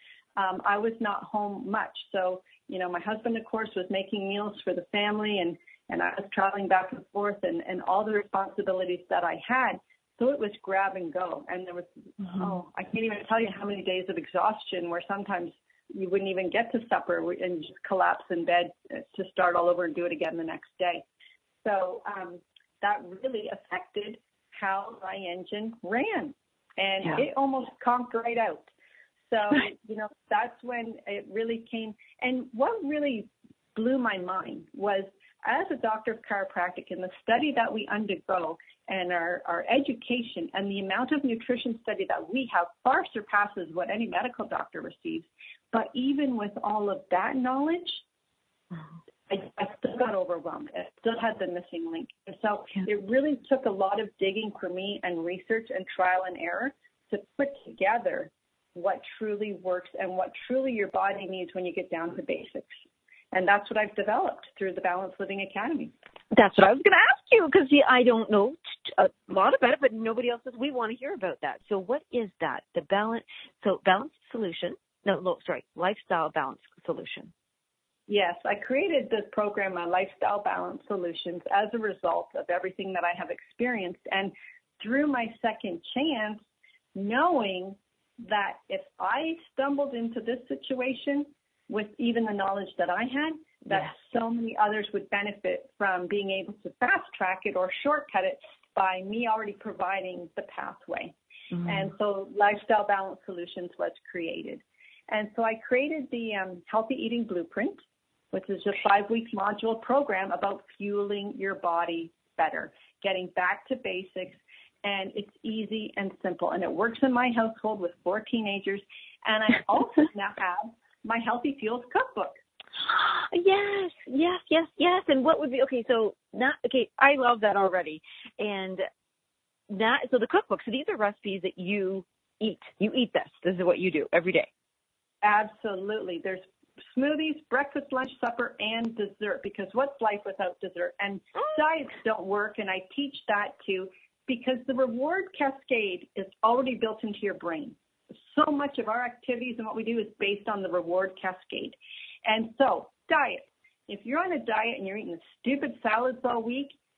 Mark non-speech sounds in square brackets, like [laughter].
um, I was not home much. So, you know, my husband, of course, was making meals for the family and, and I was traveling back and forth and, and all the responsibilities that I had. So it was grab and go. And there was, mm-hmm. oh, I can't even tell you how many days of exhaustion where sometimes you wouldn't even get to supper and just collapse in bed to start all over and do it again the next day. So um, that really affected how my engine ran. And yeah. it almost conked right out. So, [laughs] you know, that's when it really came. And what really blew my mind was as a doctor of chiropractic and the study that we undergo and our, our education and the amount of nutrition study that we have far surpasses what any medical doctor receives. But even with all of that knowledge, uh-huh. I, I still got overwhelmed. I still had the missing link. And so it really took a lot of digging for me and research and trial and error to put together what truly works and what truly your body needs when you get down to basics. And that's what I've developed through the Balanced Living Academy. That's what I was going to ask you because I don't know a lot about it, but nobody else does. We want to hear about that. So, what is that? The balance. So, balanced solution. No, no, sorry, lifestyle balance solution. Yes, I created this program, my Lifestyle Balance Solutions, as a result of everything that I have experienced. And through my second chance, knowing that if I stumbled into this situation with even the knowledge that I had, that yes. so many others would benefit from being able to fast track it or shortcut it by me already providing the pathway. Mm-hmm. And so Lifestyle Balance Solutions was created. And so I created the um, Healthy Eating Blueprint, which is a five week module program about fueling your body better, getting back to basics, and it's easy and simple. And it works in my household with four teenagers. And I also [laughs] now have my Healthy Fuels cookbook. Yes, yes, yes, yes. And what would be okay? So not okay. I love that already. And that so the cookbook. So these are recipes that you eat. You eat this. This is what you do every day. Absolutely. There's smoothies, breakfast, lunch, supper, and dessert. Because what's life without dessert? And mm. diets don't work, and I teach that too because the reward cascade is already built into your brain. So much of our activities and what we do is based on the reward cascade. And so, diet. If you're on a diet and you're eating stupid salads all week,